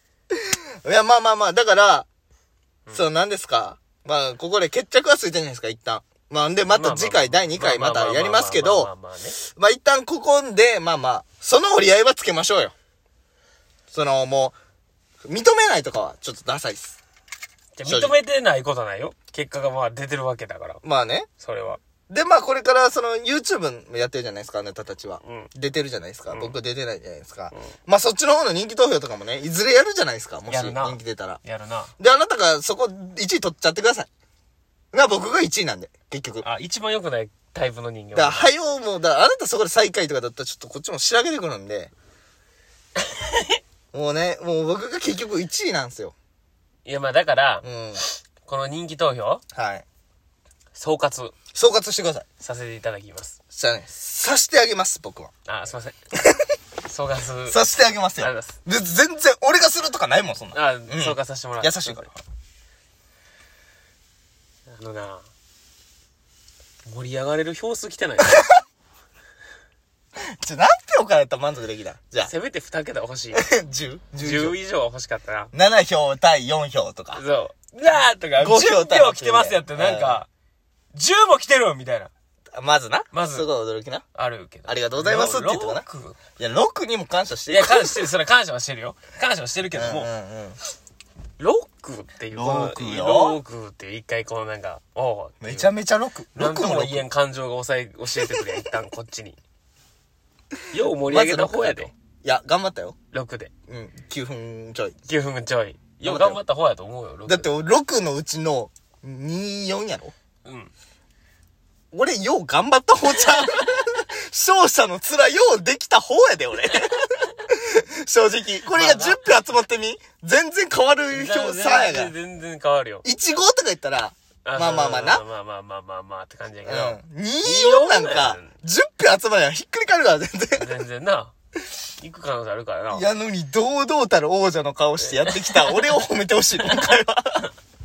いや、まあまあまあ、だから、そう、なんですか。まあ、ここで決着はついてるんですか、一旦。まあ、んで、また次回、第2回、またやりますけまあど、まあまあまあまあまあまあねまあ、一旦ここんで、まあまあ、その折り合いはつけましょうよ。その、もう、認めないとかは、ちょっとダサいっす。じゃあ認めてないことはないよ。結果がまあ出てるわけだから、まあね。それは。で、まあ、これから、その、YouTube もやってるじゃないですか、あなたたちは。うん出てるじゃないですか。僕出てないじゃないですか。まあ、そっちの方の人気投票とかもね、いずれやるじゃないですか、もしやるな人気出たら。やるな。で、あなたがそこ1位取っちゃってください。が僕が1位なんで、結局。だかあ、一番良くないタイプの人間ら、は。はようもう、だからあなたそこで最下位とかだったらちょっとこっちも仕上げてくるん で。もうね、もう僕が結局1位なんですよ。いやまあだからう、ん。この人気投票、はい。総括総括してください。させていただきます。じゃあね、さしてあげます、僕は。あ、すい ません。総括。さしてあげますよありがとう。で全然、俺がするとかないもん、そんな。あ、ん総括させてもらう。優しいから。あのな、盛り上がれる票数来てない。 じゃ、何票からやったら満足できたじゃあ、せめて2桁欲しい。 10?10 10以上は欲しかったな。 7票対4票とか。そう。なあとか、五票10対票来てますやって、なんか、10も来てるみたいな。まずな。まずすごい驚きな。あるけど。ありがとうございますって言っとかなロロックいや、6にも感謝しているや、感謝してる、それは感謝はしてるよ。感謝はしてるけども、うんうんうん。ロックっていう、このロックよロックっていう一回このなんか、おうめちゃめめちゃ6。なんと6もも言え6。ん感情が抑え、教えてくれ、一旦こ っちに。よう盛り上げた方やまずいで、や、頑張ったよ。ロックで。うん、9分ちょい。 9分ちょい。よう頑張った方やと思うよ、ロッだク。って、6のうちの24やろうん。俺、よう頑張った方ち ゃう勝者の面、ようできた方やで、 俺。正直。これがまあ10票集まってみ全然変わる票さや全が。然全然変わるよ。 1号とか言ったら、まあまあまあな。まあまあまあまあまあって感じやけど。うん。24なんか、10票集まりゃひっくり返るから、全然。全然な。行く可能性あるからな。やのに堂々たる王者の顔してやってきた俺を褒めてほしい、今回は。